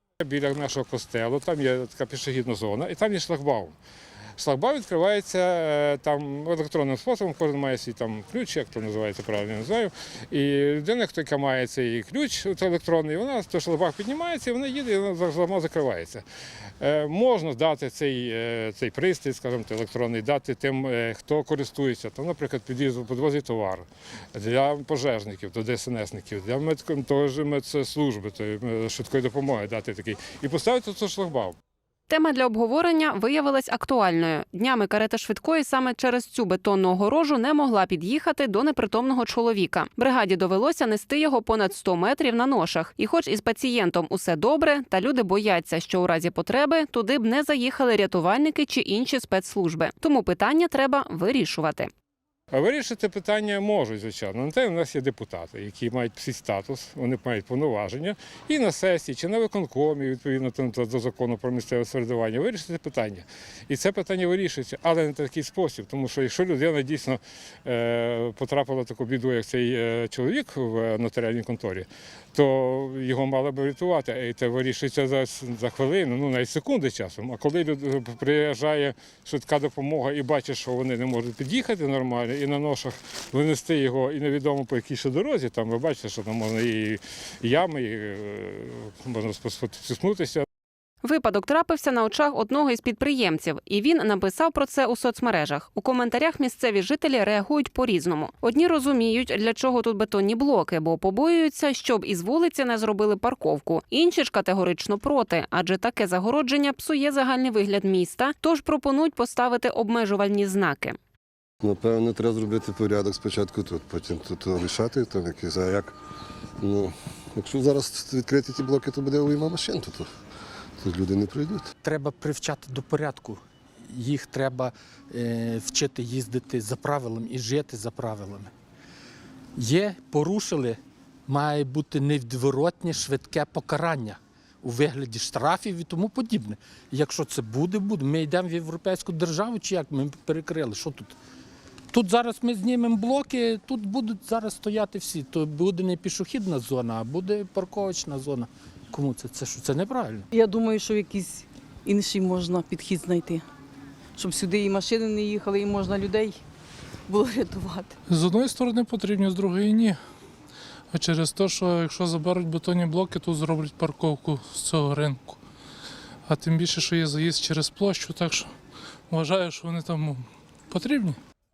Біля нашого костелу там є така пішохідна зона, і там є шлагбаум. Шлагбаум відкривається е, там електронним способом, кожен має свій там ключ, як то називається правильно не знаю. І людина, хто яка має цей ключ от електронний, вона то шлагбаум піднімається, і вона їде, і вона зама закривається. Е, можна дати цей, е, цей пристрій, скажімо, електронний, дати тим, хто користується. Там, наприклад, під'їзд підвозить товар для пожежників, до ДСНСників, для медслужби, швидкої допомоги дати такий. І поставити тут шлагбаум. Тема для обговорення виявилась актуальною. Днями карета швидкої саме через цю бетонну огорожу не могла під'їхати до непритомного чоловіка. Бригаді довелося нести його понад 100 метрів на ношах. І, хоч із пацієнтом усе добре, та люди бояться, що у разі потреби туди б не заїхали рятувальники чи інші спецслужби. Тому питання треба вирішувати. Вирішити питання можуть, звичайно. На те у нас є депутати, які мають всі статус, вони мають повноваження і на сесії, чи на виконкомі, відповідно до закону про місцеве самоврядування, вирішити питання. І це питання вирішується, але не такий спосіб. Тому що якщо людина дійсно е, потрапила в таку біду, як цей е, чоловік в нотаріальній конторі, то його мали б рятувати. І це вирішується за, за хвилину, ну навіть секунди часом. А коли приїжджає швидка допомога і бачить, що вони не можуть під'їхати нормально, і на ношах винести його, і невідомо по якій ще дорозі, там ви бачите, що там можна і ями, і е, можна споткнутися. Випадок трапився на очах одного із підприємців, і він написав про це у соцмережах. У коментарях місцеві жителі реагують по-різному. Одні розуміють, для чого тут бетонні блоки, бо побоюються, щоб із вулиці не зробили парковку. Інші ж категорично проти, адже таке загородження псує загальний вигляд міста. Тож пропонують поставити обмежувальні знаки. Напевно, треба зробити порядок спочатку тут, потім тут рішати, там якийсь, а як. Ну, якщо зараз відкриті ті блоки, то буде уйма машин тут. Тут люди не прийдуть. треба привчати до порядку. Їх треба е, вчити їздити за правилами і жити за правилами. Є, порушили, має бути невідворотнє швидке покарання у вигляді штрафів і тому подібне. Якщо це буде, буде. Ми йдемо в європейську державу чи як ми перекрили? Що тут? Тут зараз ми знімемо блоки, тут будуть зараз стояти всі. То буде не пішохідна зона, а буде парковочна зона. Кому це? Це що? Це неправильно. Я думаю, що якийсь інший можна підхід знайти, щоб сюди і машини не їхали, і можна людей було рятувати. З одної сторони потрібні, з другої ні. А через те, що якщо заберуть бетонні блоки, то зроблять парковку з цього ринку. А тим більше, що є заїзд через площу, так що вважаю, що вони там потрібні.